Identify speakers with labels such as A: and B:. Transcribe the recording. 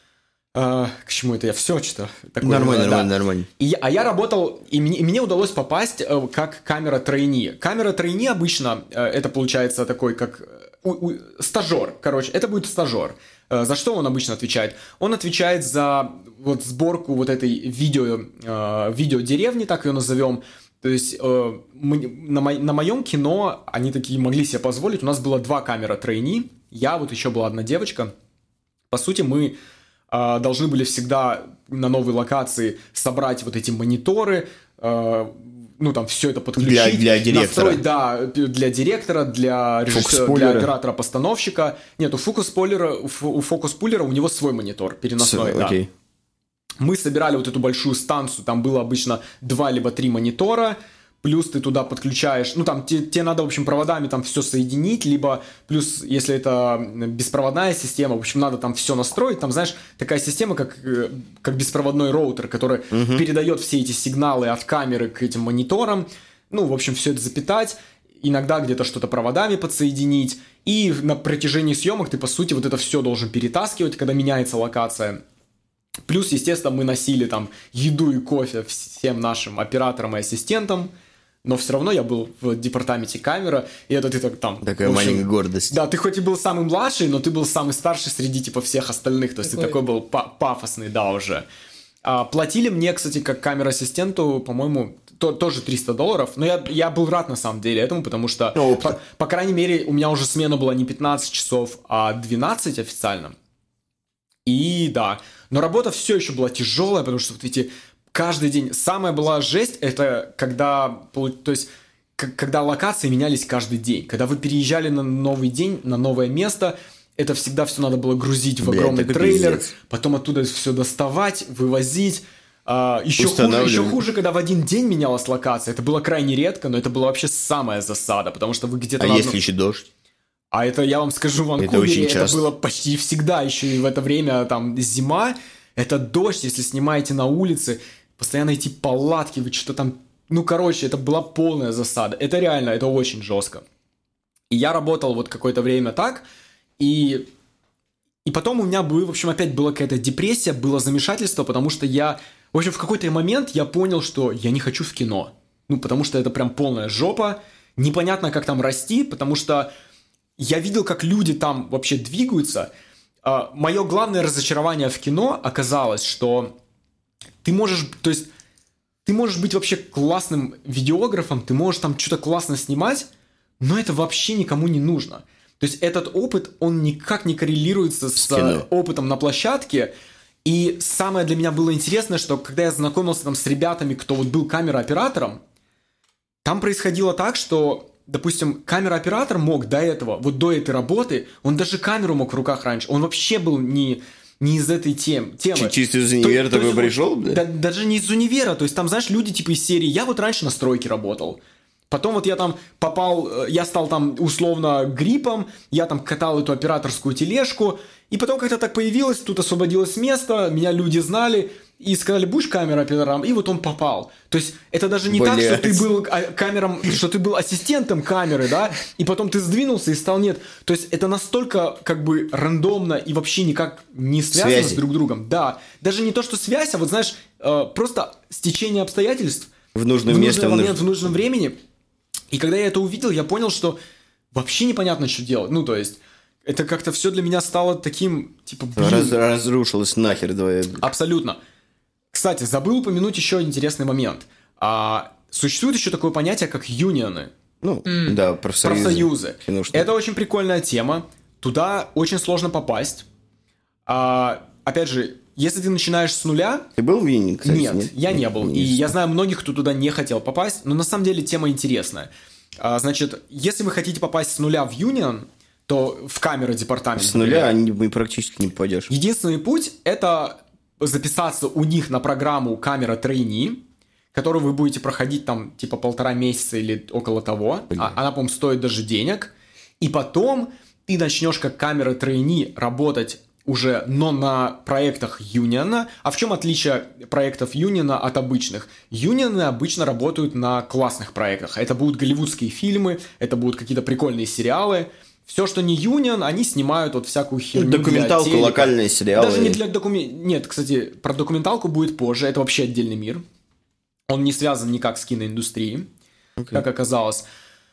A: э, к чему это я все что такое?
B: Нормально,
A: да.
B: нормально, нормально.
A: И а я работал, и мне, и мне удалось попасть э, как камера тройни. Камера тройни обычно, э, это получается такой, как э, у- у- стажер, короче, это будет стажер. Э, за что он обычно отвечает? Он отвечает за вот сборку вот этой видео, э, видеодеревни, так ее назовем. То есть э, мы- на, мо- на моем кино они такие могли себе позволить. У нас было два камера тройни, я вот еще была одна девочка. По сути, мы должны были всегда на новой локации собрать вот эти мониторы, ну там все это подключить,
B: Для- для директора.
A: настроить, да, для директора, для режиссера, для оператора-постановщика. Нет, у фокус-пуллера, у, фо- у фокус-пуллера у него свой монитор переносной,
B: С-
A: да.
B: Окей.
A: Мы собирали вот эту большую станцию, там было обычно два либо три монитора, плюс ты туда подключаешь, ну там те- тебе надо, в общем, проводами там все соединить, либо плюс, если это беспроводная система, в общем, надо там все настроить, там, знаешь, такая система, как, э, как беспроводной роутер, который передает все эти сигналы от камеры к этим мониторам, ну, в общем, все это запитать, иногда где-то что-то проводами подсоединить, и на протяжении съемок ты, по сути, вот это все должен перетаскивать, когда меняется локация. Плюс, естественно, мы носили там еду и кофе всем нашим операторам и ассистентам, но все равно я был в департаменте камера, и это ты так там...
B: Такая
A: общем,
B: маленькая гордость.
A: Да, ты хоть и был самый младший, но ты был самый старший среди типа всех остальных, то есть ты
C: Такой-
A: такой был па- пафосный, да, уже. А, платили мне, кстати, как камера-ассистенту, по-моему, то, тоже 300 долларов, но я, я был рад на самом деле этому, потому что,
B: Ну, опыт.
A: по, по крайней мере, у меня уже смена была не 15 часов, а 12 официально. И да, но работа все еще была тяжелая, потому что вот эти каждый день. Самая была жесть, это когда, то есть, когда локации менялись каждый день. Когда вы переезжали на новый день, на новое место, это всегда все надо было грузить в огромный
B: такой
A: трейлер,
B: пиздец.
A: потом оттуда все доставать, вывозить. А, еще, хуже, еще хуже, когда в один день менялась локация. Это было крайне редко, но это была вообще самая засада, потому что вы где-то
B: А
A: одном-
B: если еще дождь?
A: а это, я вам скажу, в
B: Это
A: Ванкувере
B: очень
A: это,
B: часто.
A: было почти всегда, еще и в это время, там, зима, это дождь, если снимаете на улице, постоянно эти палатки, вы что-то там... Ну, короче, это была полная засада. Это реально, это очень жестко. И я работал вот какое-то время так, и... И потом у меня, был, в общем, опять была какая-то депрессия, было замешательство, потому что я... В общем, в какой-то момент я понял, что я не хочу в кино. Ну, потому что это прям полная жопа. Непонятно, как там расти, потому что я видел, как люди там вообще двигаются. Мое главное разочарование в кино оказалось, что ты можешь, то есть, ты можешь быть вообще классным видеографом, ты можешь там что-то классно снимать, но это вообще никому не нужно. То есть этот опыт, он никак не коррелируется с, э, опытом на площадке. И самое для меня было интересное, что когда я знакомился там с ребятами, кто вот был камерооператором, там происходило так, что, допустим, камера-оператор мог до этого, вот до этой работы, он даже камеру мог в руках раньше. Он вообще был не, не из этой тем, темы.
B: Чисто из
A: То-
B: универа
A: то
B: такой
A: есть,
B: пришел,
A: да,
B: да?
A: даже не из универа, то есть там, знаешь, люди типа из серии, я вот раньше на стройке работал, Потом вот я там попал, э, я стал там условно гриппом, я там катал эту операторскую тележку, и потом как-то так появилось, тут освободилось место, меня люди знали, и сказали, будешь камера оператором, и вот он попал. То есть это даже не так, что ты был а, камером, что ты был ассистентом камеры, да, и потом ты сдвинулся и стал нет. То есть это настолько как бы рандомно и вообще никак не связано
B: Связи.
A: с друг другом. Да, даже не то, что связь, а вот знаешь, э, просто стечение обстоятельств
B: В нужное
A: в
B: место,
A: нужный
B: в
A: момент,
B: нуж-
A: в нужном времени. И когда я это увидел, я понял, что вообще непонятно, что делать. Ну, то есть, это как-то все для меня стало таким, типа, блин,
B: Раз- разрушилось нахер твое.
A: Абсолютно. Кстати, забыл упомянуть еще интересный момент. А, существует еще такое понятие, как юнионы.
B: Ну, да, профсоюзы.
A: Профсоюзы.
B: Киношные.
A: Это очень прикольная тема. Туда очень сложно попасть. А, опять же, если ты начинаешь с нуля,
B: Ты был в Винни, кстати?
A: нет, я не был. И я знаю многих, кто туда не хотел попасть, но на самом деле тема интересная. А, значит, если вы хотите попасть с нуля в Union, то в камеры департамент.
B: С нуля не- мы практически не попадешь.
A: Единственный путь – это записаться у них на программу камера трейни, которую вы будете проходить там типа полтора месяца или около того. А- Она, по-моему, стоит даже денег. И потом ты начнешь как камера трейни работать уже, но на проектах Юниона. А в чем отличие проектов Юниона от обычных? Юнионы обычно работают на классных проектах. Это будут голливудские фильмы, это будут какие-то прикольные сериалы. Все, что не Юнион, они снимают вот всякую херню
B: Документалку, локальные сериалы.
A: Даже не для документалки. Нет, кстати, про документалку будет позже. Это вообще отдельный мир. Он не связан никак с киноиндустрией, как оказалось.